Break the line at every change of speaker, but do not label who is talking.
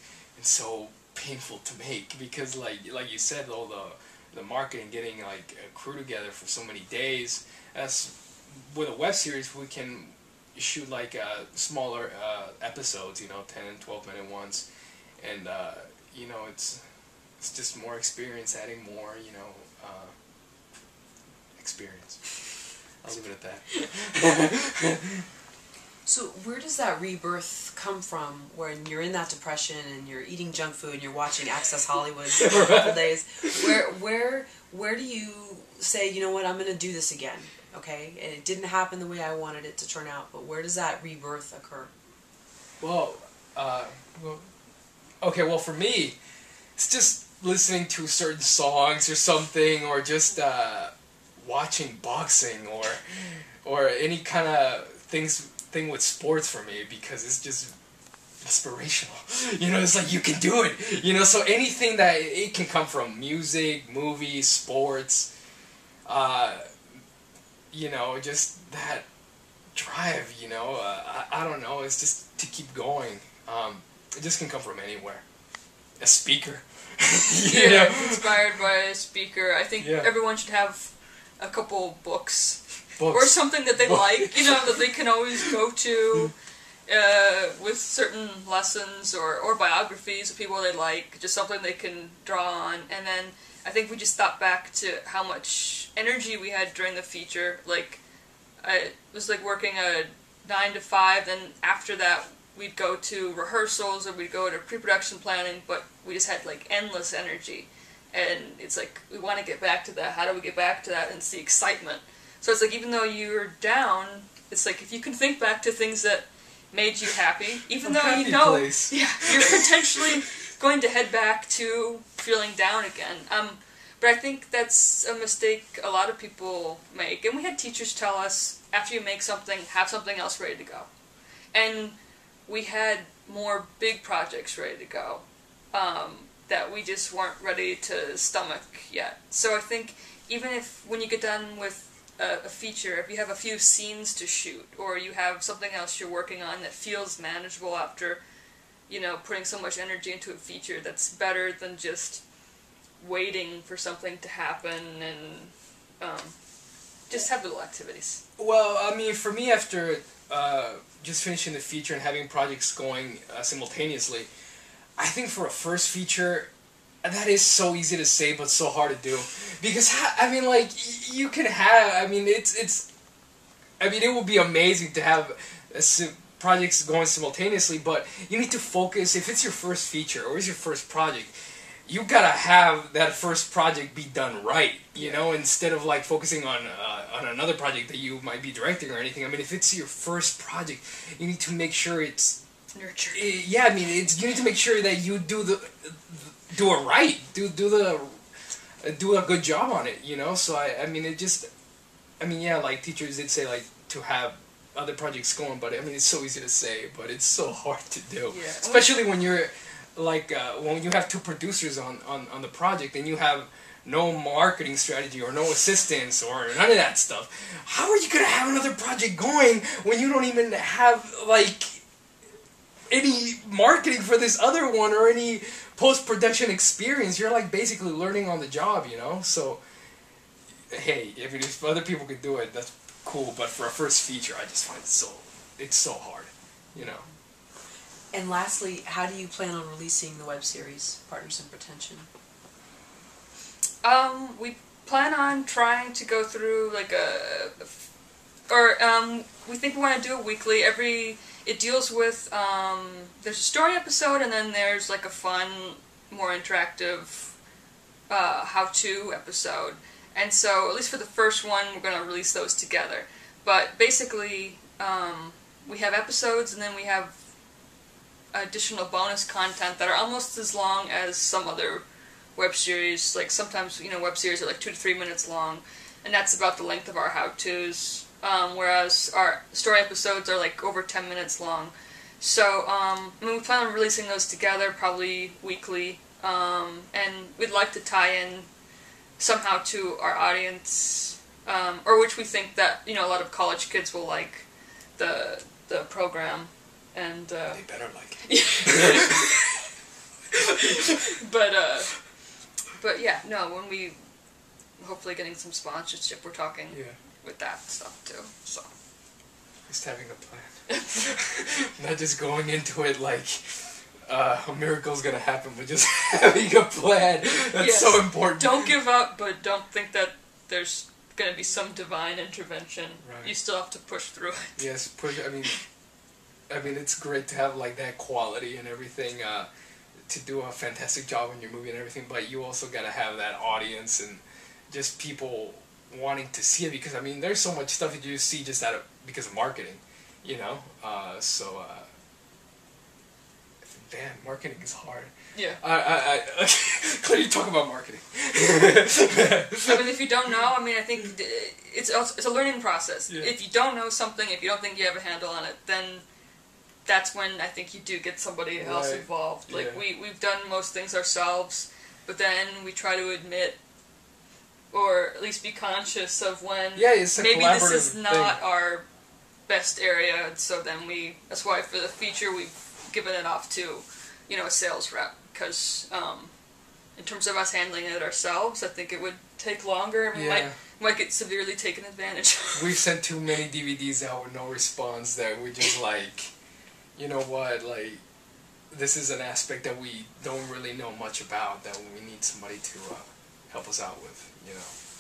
and so painful to make because, like like you said, all the the marketing, getting like a crew together for so many days. As with a web series, we can shoot like uh, smaller uh, episodes, you know, 10, 12 minute ones, and uh, you know, it's it's just more experience, adding more, you know, uh, experience. I'll leave it at that.
So where does that rebirth come from? When you're in that depression and you're eating junk food and you're watching Access Hollywood for a couple days, where where where do you say, you know what, I'm going to do this again? Okay, and it didn't happen the way I wanted it to turn out, but where does that rebirth occur?
Well, uh, well, okay. Well, for me, it's just listening to certain songs or something, or just uh, watching boxing or or any kind of things thing with sports for me because it's just inspirational. You know, it's like you can do it. You know, so anything that it can come from music, movies, sports. Uh, you know, just that drive. You know, uh, I, I don't know. It's just to keep going. Um, it just can come from anywhere. A speaker.
yeah,
know?
inspired by a speaker. I think
Yeah.
everyone should have a couple books or something that they like, you know, that they can always go to uh, with certain lessons or, or biographies of people they like, just something they can draw on. And then I think we just thought back to how much energy we had during the feature. Like, I it was like working a nine to five, then after that, we'd go to rehearsals or we'd go to pre production planning, but we just had like endless energy. And it's like, we want to get back to that. How do we get back to that? And it's the excitement. So it's like even though you're down, it's like if you can think back to things that made you happy, even though you know, yeah, you're potentially going to head back to feeling down again. Um, but I think that's a mistake a lot of people make, and we had teachers tell us after you make something, have something else ready to go, and we had more big projects ready to go. Um, that we just weren't ready to stomach yet. So I think even if when you get done with a, a feature, if you have a few scenes to shoot, or you have something else you're working on that feels manageable after, you know, putting so much energy into a feature, that's better than just waiting for something to happen and um, just have little activities.
Well, I mean, for me, after uh, just finishing the feature and having projects going uh, simultaneously, I think for a first feature, that is so easy to say, but so hard to do. Because I mean, like you can have. I mean, it's it's. I mean, it would be amazing to have a projects going simultaneously, but you need to focus. If it's your first feature or it's your first project, you gotta have that first project be done right, you know, instead of like focusing on uh, on another project that you might be directing or anything. I mean, if it's your first project, you need to make sure it's
nurtured.
eh, yeah. I mean, it's you need to make sure that you do the do it right, do do the do a good job on it, you know. So I I mean, it just I mean, yeah, like teachers did say like to have other projects going, but I mean, it's so easy to say, but it's so hard to do,
Yeah.
especially when you're like uh, when you have two producers on, on, on the project and you have no marketing strategy or no assistants or none of that stuff. How are you gonna have another project going when you don't even have like any marketing for this other one or any post-production experience? You're like basically learning on the job you know? So hey if, it, if other people could do it that's cool but for a first feature i just find it so it's so hard you know
And lastly, how do you plan on releasing the web series Partners in Pretension?
Um, we plan on trying to go through like a, or um, we think we want to do it weekly. Every it deals with um, there's a story episode and then there's like a fun, more interactive, uh, how-to episode. And so at least for the first one, we're gonna release those together. But basically, um, we have episodes and then we have additional bonus content that are almost as long as some other web series. Like sometimes, you know, web series are like two to three minutes long, and that's about the length of our how-tos. Um, whereas our story episodes are like over ten minutes long. So, um, I mean, we plan on releasing those together, probably weekly, um, and we'd like to tie in somehow to our audience, um, or which we think that you know a lot of college kids will like the the program, and uh,
they better like it
but uh, but yeah, no. When we hopefully getting some sponsorship, we're talking
yeah
with that stuff too. So
just having a plan not just going into it like uh, a miracle's gonna happen but just having a plan that's
Yes.
so important
don't give up, but don't think that there's gonna be some divine intervention.
Right.
You still have to push through it.
Yes, push. I mean, I mean, it's great to have like that quality and everything. Uh, to do a fantastic job in your movie and everything, but you also gotta have that audience and just people wanting to see it because I mean, there's so much stuff that you see just out of because of marketing, you know. Uh, so, uh, man, marketing is hard.
Yeah.
I, I, I you talk about marketing.
I mean, if you don't know, I mean, I think it's also, it's a learning process.
Yeah.
If you don't know something, if you don't think you have a handle on it, then that's when I think you do get somebody else involved. Like
Yeah.
we we've done most things ourselves, but then we try to admit, or at least be conscious of when
yeah,
maybe this is not
thing.
our best area. and So then we that's why for the feature we've given it off to, you know, a sales rep because um, in terms of us handling it ourselves, I think it would take longer and we
Yeah.
might might get severely taken advantage. of.
We've sent too many DVDs out with no response that we just like, you know what, like, this is an aspect that we don't really know much about that we need somebody to uh, help us out with, you know.